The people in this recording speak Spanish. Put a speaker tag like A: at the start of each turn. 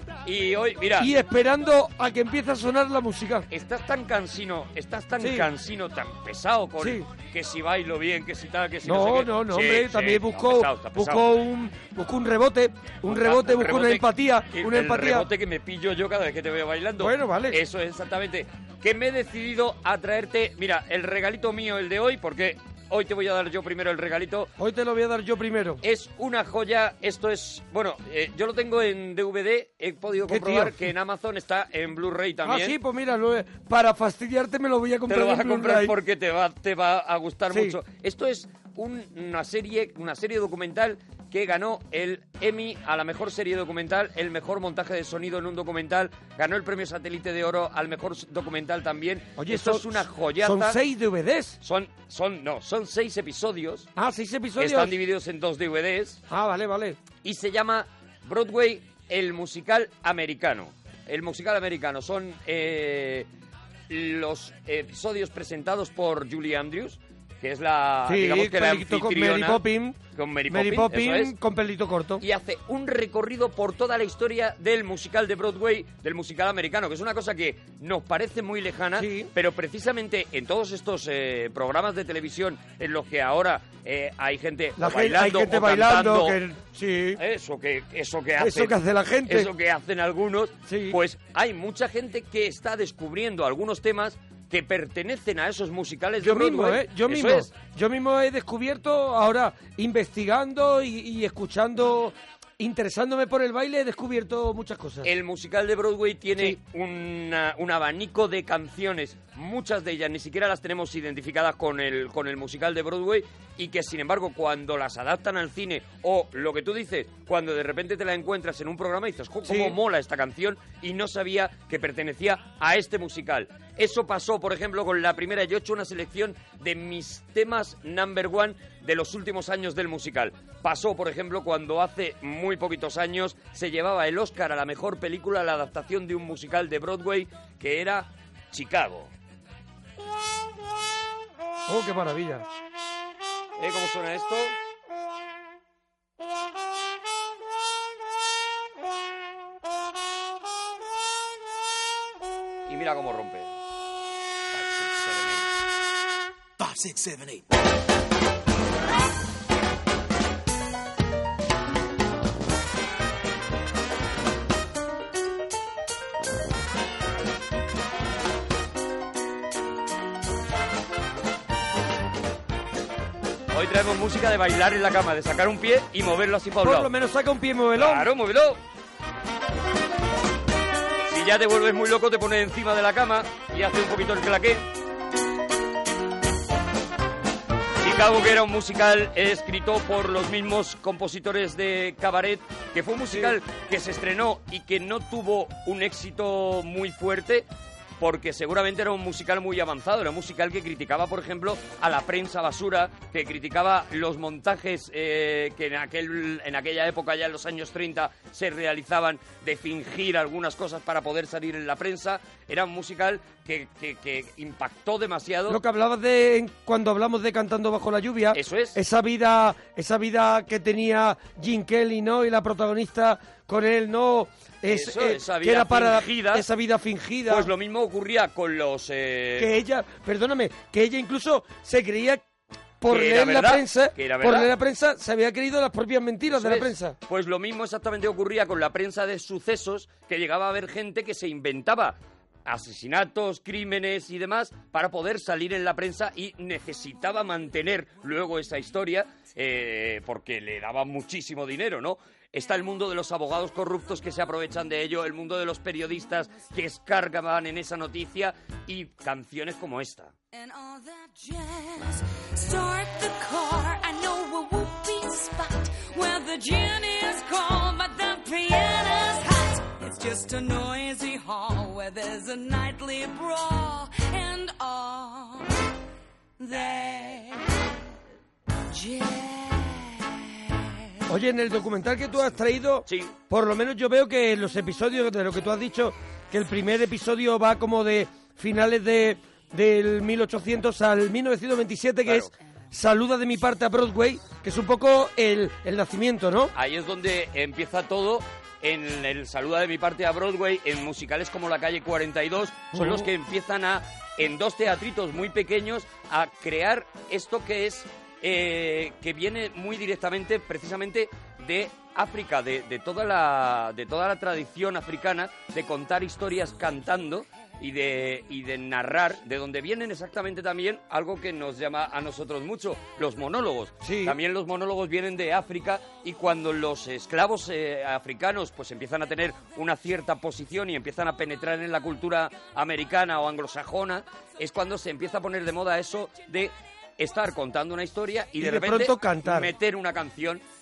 A: Y hoy, mira.
B: y esperando a que empiece a sonar la música.
A: Estás tan cansino, estás tan
B: Sí.
A: cansino, tan pesado con
B: Sí.
A: que si bailo bien, que si tal, que si no,
B: No,
A: sé qué.
B: no, no,
A: Sí,
B: hombre,
A: sí,
B: también
A: está
B: buscó,
A: pesado, está pesado.
B: buscó un buscó un rebote, un rebote, buscó una
A: rebote-
B: empatía,
A: el-
B: una
A: el
B: empatía.
A: rebote que me pillo yo cada vez que te veo bailando.
B: Bueno, vale.
A: Eso es exactamente. Que me he decidido a traerte, mira, el regalito mío, el de hoy, porque hoy te voy a dar yo primero el regalito.
B: Hoy te lo voy a dar yo primero.
A: Es una joya, esto es, bueno, eh, yo lo tengo en DVD, he podido
B: Qué
A: comprobar
B: tío.
A: que en Amazon está en Blu-ray
B: Ah,
A: también.
B: sí, pues mira, lo- para fastidiarte me lo voy a
A: Te
B: comprar.
A: lo vas a
B: en
A: comprar
B: Blu-ray.
A: porque te va, te va a gustar
B: Sí.
A: mucho. Esto es un- una serie, una serie documental que ganó el Emmy a la mejor serie documental, el mejor montaje de sonido en un documental, ganó el premio Satélite de Oro al mejor s- documental también.
B: Oye,
A: esto
B: son-
A: es una joyaza.
B: son seis DVDs.
A: Son, son, no, son seis episodios.
B: Ah, seis episodios.
A: Están divididos en dos DVDs.
B: Ah, vale, vale.
A: Y se llama Broadway, el musical americano. El musical americano son eh, los episodios presentados por Julie Andrews, que es la,
B: Sí,
A: Ah, digamos que la
B: pelito con
A: anfitriona.
B: Mary Poppins.
A: Con Mary
B: Mary
A: Poppins, eso
B: Poppins
A: es.
B: con pelito corto.
A: Y hace un recorrido por toda la historia del musical de Broadway, del musical americano, que es una cosa que nos parece muy lejana, pero precisamente en todos estos eh, programas de televisión en los que ahora eh, hay gente
B: La
A: o
B: gente-
A: bailando,
B: hay gente
A: o
B: bailando,
A: cantando,
B: que- sí.
A: eso que eso que
B: Eso
A: hacen,
B: que hace la gente.
A: eso que hacen algunos, pues hay mucha gente que está descubriendo algunos temas que pertenecen a esos musicales
B: Yo
A: de
B: mismo,
A: Broadway.
B: ¿eh? Yo
A: Eso
B: mismo.
A: es.
B: Yo mismo he descubierto ahora, investigando y, y escuchando, interesándome por el baile, he descubierto muchas cosas.
A: El musical de Broadway tiene una- un abanico de canciones muchas de ellas ni siquiera las tenemos identificadas con el, con el musical de Broadway y que sin embargo cuando las adaptan al cine o lo que tú dices, cuando de repente te la encuentras en un programa y dices, "Jo, ¿cómo
B: Sí.
A: mola esta canción? Y no sabía que pertenecía a este musical. Eso pasó, por ejemplo, con la primera. Yo he hecho una selección de mis temas number one de los últimos años del musical. Pasó, por ejemplo, cuando hace muy poquitos años se llevaba el Oscar a la mejor película, la adaptación de un musical de Broadway, que era Chicago.
C: Oh, qué maravilla.
A: ¿Eh? ¿Cómo suena esto? Y mira cómo rompe.
D: Five, six, seven, eight.
A: Hoy traemos música de bailar en la cama, de sacar un pie y moverlo así para un
B: Por
A: lado.
B: lo menos saca un pie y muévelo.
A: Claro, muévelo. Si ya te vuelves muy loco, te pones encima de la cama y hace un poquito el claqué. Chicago, que era un musical escrito por los mismos compositores de Cabaret, que fue un musical que se estrenó y que no tuvo un éxito muy fuerte, porque seguramente era un musical muy avanzado, era un musical que criticaba, por ejemplo, a la prensa basura, que criticaba los montajes eh, que en, aquel, en aquella época, ya en los años 30, se realizaban de fingir algunas cosas para poder salir en la prensa. Era un musical que, que- que impactó demasiado.
B: Lo que hablabas de en- cuando hablamos de cantando bajo la lluvia.
A: Eso es.
B: Esa vida, esa vida que tenía Jim Kelly, ¿no? Y la protagonista con él, ¿no? Es,
A: Eso,
B: eh,
A: esa
B: que
A: vida
B: era para
A: fingida.
B: esa vida fingida.
A: Pues lo mismo ocurría con los... eh,
B: que ella, perdóname, que ella incluso se creía por
A: Que era
B: leer la
A: verdad,
B: prensa,
A: que era
B: por
A: verdad.
B: leer la prensa, se había creído las propias mentiras de la
A: Eso es.
B: prensa.
A: Pues lo mismo exactamente ocurría con la prensa de sucesos, que llegaba a haber gente que se inventaba asesinatos, crímenes y demás para poder salir en la prensa y necesitaba mantener luego esa historia eh, porque le daba muchísimo dinero, ¿no? Está el mundo de los abogados corruptos que se aprovechan de ello, el mundo de los periodistas que escargaban en esa noticia y canciones como esta.
D: And all that jazz. Start the car. I know a whoopee spot where the gin is cold, but the piano's hot. It's just a noisy hall where there's a nightly brawl and all that jazz.
B: Oye, en el documental que tú has traído, por lo menos yo veo que en los episodios de lo que tú has dicho, que el primer episodio va como de finales de del 1800 al 1927, que es Saluda de mi parte a Broadway, que es un poco el, el nacimiento, ¿no?
A: Ahí es donde empieza todo. En el saluda de mi parte a Broadway, en musicales como La calle 42, son los que empiezan a, en dos teatritos muy pequeños, a crear esto que es, eh, que viene muy directamente, precisamente, de África, de, de toda la, de toda la tradición africana de contar historias cantando y de, y de narrar, de donde vienen exactamente también algo que nos llama a nosotros mucho, los monólogos. También los monólogos vienen de África y cuando los esclavos eh, africanos pues empiezan a tener una cierta posición y empiezan a penetrar en la cultura americana o anglosajona, es cuando se empieza a poner de moda eso de estar contando una historia y,
B: Y
A: de,
B: de
A: repente
B: pronto cantar.
A: meter una canción